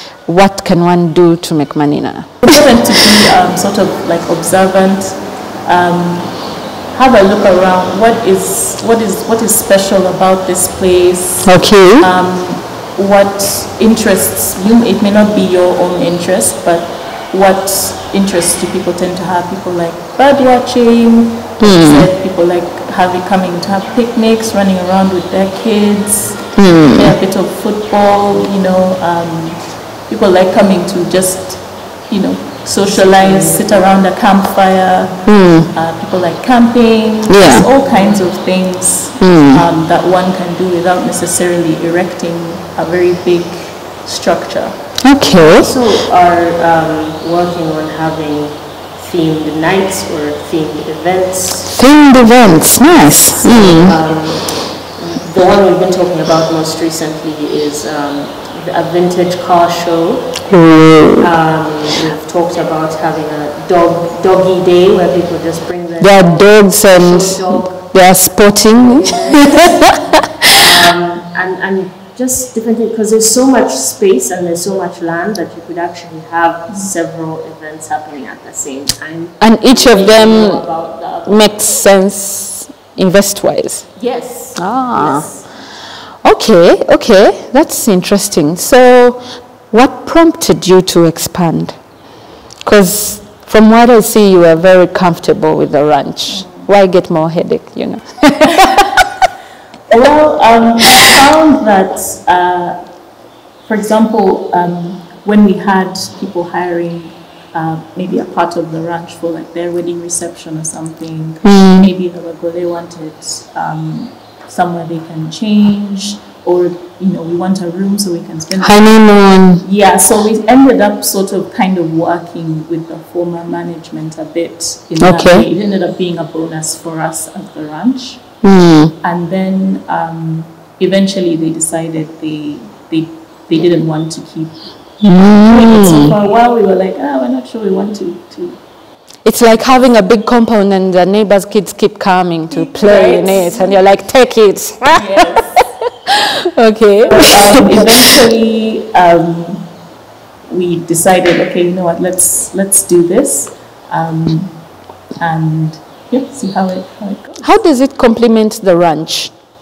What can one do to make money in a? important to be um, sort of like observant. Um, have a look around. What is what is what is special about this place? Okay. um, what interests you. It may not be your own interest, but what interests do people tend to have? People like bird watching. said, People like having coming to have picnics, running around with their kids. play a bit of football. You know, um, people like coming to just you know socialize, sit around a campfire. Uh, people like camping. Yeah. There's all kinds of things um, that one can do without necessarily erecting a very big structure. Okay. also are um, working on having themed nights or themed events. Themed events, nice. Mm. Um, the one we've been talking about most recently is um, a vintage car show. Um, we've talked about having a dog doggy day where people just bring their There are dogs and dog they are sporting. um, and, and just different things because there's so much space and there's so much land that you could actually have several events happening at the same time. And each of them the makes sense invest-wise. Yes. Ah. Yes. Okay, okay, that's interesting. So, what prompted you to expand? Because from what I see, you are very comfortable with the ranch. Why get more headache, you know? Well, um, I found that, uh, for example, um, when we had people hiring uh, maybe a part of the ranch for like their wedding reception or something, maybe the Bagole wanted um, somewhere they can change, or you know, we want a room so we can spend. Honeymoon. Yeah, so we ended up sort of kind of working with the former management a bit in that Okay. way. It ended up being a bonus for us at the ranch. Mm. And then um, eventually they decided they, they, they didn't want to keep it. So for a while we were like, ah, we're not sure we want to, to It's like having a big compound and the neighbors' kids keep coming to play in it, and you're like, take it. yes. okay. um, eventually um, we decided, okay, you know what, let's, let's do this. Um, and yeah, see how it, how it goes. How does it complement the ranch?